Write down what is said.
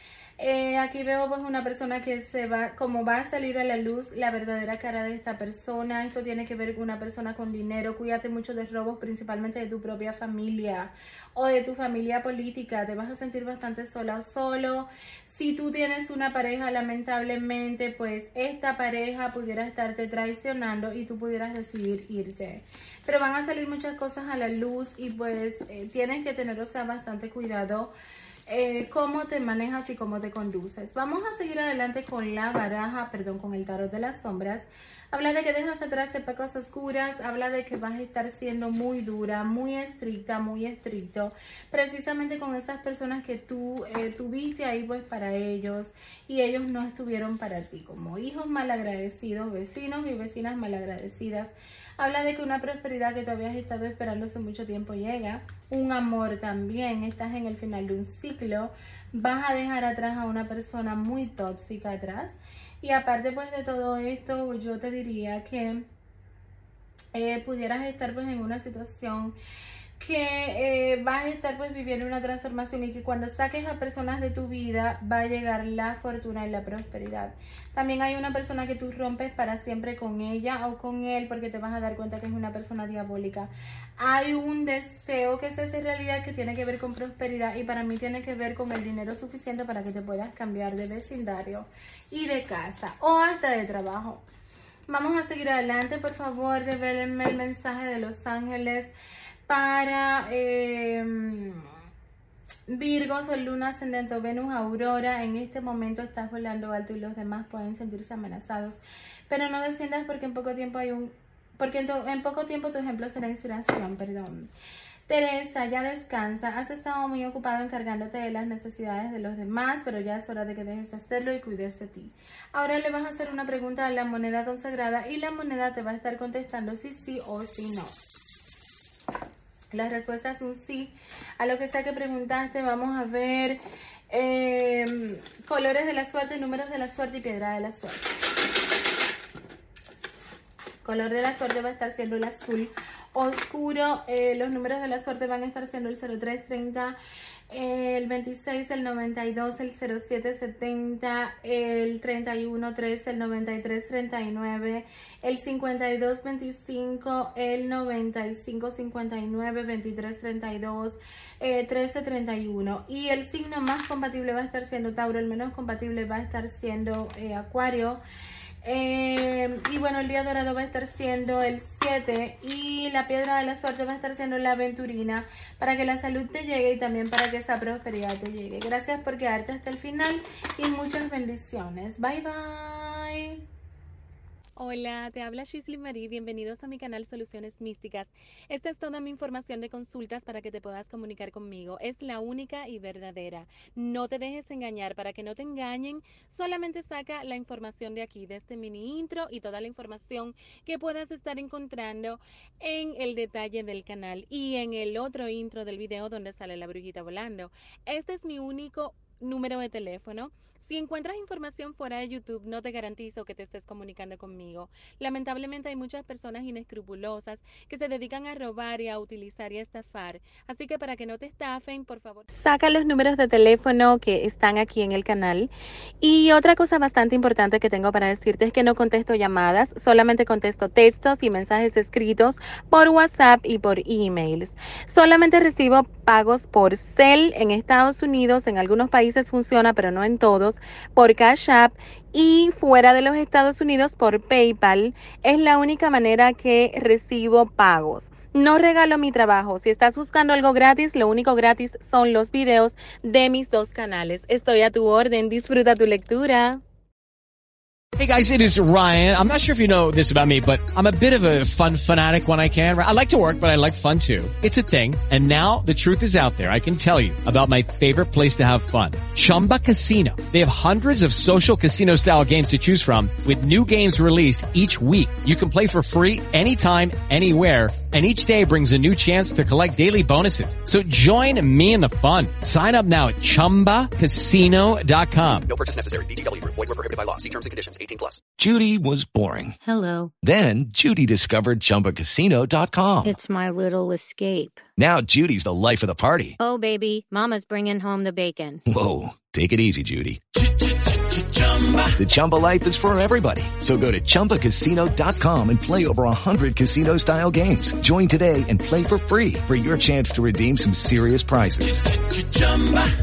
Eh, aquí veo pues una persona que se va, como va a salir a la luz la verdadera cara de esta persona. Esto tiene que ver con una persona con dinero. Cuídate mucho de robos, principalmente de tu propia familia o de tu familia política. Te vas a sentir bastante sola o solo. Si tú tienes una pareja, lamentablemente, pues esta pareja pudiera estarte traicionando y tú pudieras decidir irte. Pero van a salir muchas cosas a la luz y pues eh, tienes que tener, o sea, bastante cuidado eh, cómo te manejas y cómo te conduces. Vamos a seguir adelante con la baraja, perdón, con el tarot de las sombras. Habla de que dejas atrás de pecas oscuras, habla de que vas a estar siendo muy dura, muy estricta, muy estricto, precisamente con esas personas que tú eh, tuviste ahí pues para ellos y ellos no estuvieron para ti, como hijos malagradecidos, vecinos y vecinas malagradecidas Habla de que una prosperidad que tú habías estado esperando hace mucho tiempo llega. Un amor también. Estás en el final de un ciclo. Vas a dejar atrás a una persona muy tóxica atrás. Y aparte pues de todo esto, yo te diría que eh, pudieras estar pues en una situación que eh, vas a estar pues viviendo una transformación y que cuando saques a personas de tu vida va a llegar la fortuna y la prosperidad. También hay una persona que tú rompes para siempre con ella o con él porque te vas a dar cuenta que es una persona diabólica. Hay un deseo que se hace realidad que tiene que ver con prosperidad y para mí tiene que ver con el dinero suficiente para que te puedas cambiar de vecindario y de casa o hasta de trabajo. Vamos a seguir adelante, por favor, develenme el mensaje de los ángeles para em, Virgo, Sol, Luna, Ascendente, Venus, Aurora. En este momento estás volando alto y los demás pueden sentirse amenazados. Pero no desciendas porque en poco tiempo hay un... Porque en, poco tiempo tu ejemplo será inspiración, perdón. Teresa, ya descansa. Has estado muy ocupado encargándote de las necesidades de los demás, pero ya es hora de que dejes de hacerlo y cuides de ti. Ahora le vas a hacer una pregunta a la moneda consagrada y la moneda te va a estar contestando si sí o si no. La respuesta es un sí. A lo que sea que preguntaste, vamos a ver em, colores de la suerte, números de la suerte y piedra de la suerte. Color de la suerte va a estar siendo el azul oscuro. Eh, los números de la suerte van a estar siendo el 0330 el 26, el 92, el 0770, el 31, 13, el 93, 39, el 52, 25, el 95, 59, 23, 32, eh, 13, 31. Y el signo más compatible va a estar siendo Tauro, el menos compatible va a estar siendo eh, Acuario. Eh, y bueno, el día dorado va a estar siendo el 7 y la piedra de la suerte va a estar siendo la aventurina para que la salud te llegue y también para que esa prosperidad te llegue. Gracias por quedarte hasta el final y muchas bendiciones. Bye bye. Hola, te habla Shisley Marie. Bienvenidos a mi canal Soluciones Místicas. Esta es toda mi información de consultas para que te puedas comunicar conmigo. Es la única y verdadera. No te dejes engañar. Para que no te engañen, solamente saca la información de aquí, de este mini intro y toda la información que puedas estar encontrando en el detalle del canal y en el otro intro del video donde sale la brujita volando. Este es mi único número de teléfono. Si encuentras información fuera de YouTube, no te garantizo que te estés comunicando conmigo. Lamentablemente hay muchas personas inescrupulosas que se dedican a robar y a utilizar y a estafar. Así que para que no te estafen, por favor, saca los números de teléfono que están aquí en el canal. Y otra cosa bastante importante que tengo para decirte es que no contesto llamadas, solamente contesto textos y mensajes escritos por WhatsApp y por emails. Solamente recibo pagos por Cel en Estados Unidos, en algunos países funciona, pero no en todos, por Cash App y fuera de los Estados Unidos por PayPal. Es la única manera que recibo pagos. No regalo mi trabajo. Si estás buscando algo gratis, lo único gratis son los videos de mis dos canales. Estoy a tu orden. Disfruta tu lectura. Hey guys, it is Ryan. I'm not sure if you know this about me, but I'm a bit of a fun fanatic when I can. I like to work, but I like fun too. It's a thing. And now the truth is out there. I can tell you about my favorite place to have fun. Chumba Casino. They have hundreds of social casino style games to choose from with new games released each week. You can play for free anytime, anywhere. And each day brings a new chance to collect daily bonuses. So join me in the fun. Sign up now at ChumbaCasino.com. No purchase necessary. Group. Void were prohibited by law. See terms and conditions. 18 plus. Judy was boring. Hello. Then Judy discovered ChumbaCasino.com. It's my little escape. Now Judy's the life of the party. Oh, baby, Mama's bringing home the bacon. Whoa, take it easy, Judy. The Chumba life is for everybody. So go to ChumbaCasino.com and play over 100 casino-style games. Join today and play for free for your chance to redeem some serious prizes.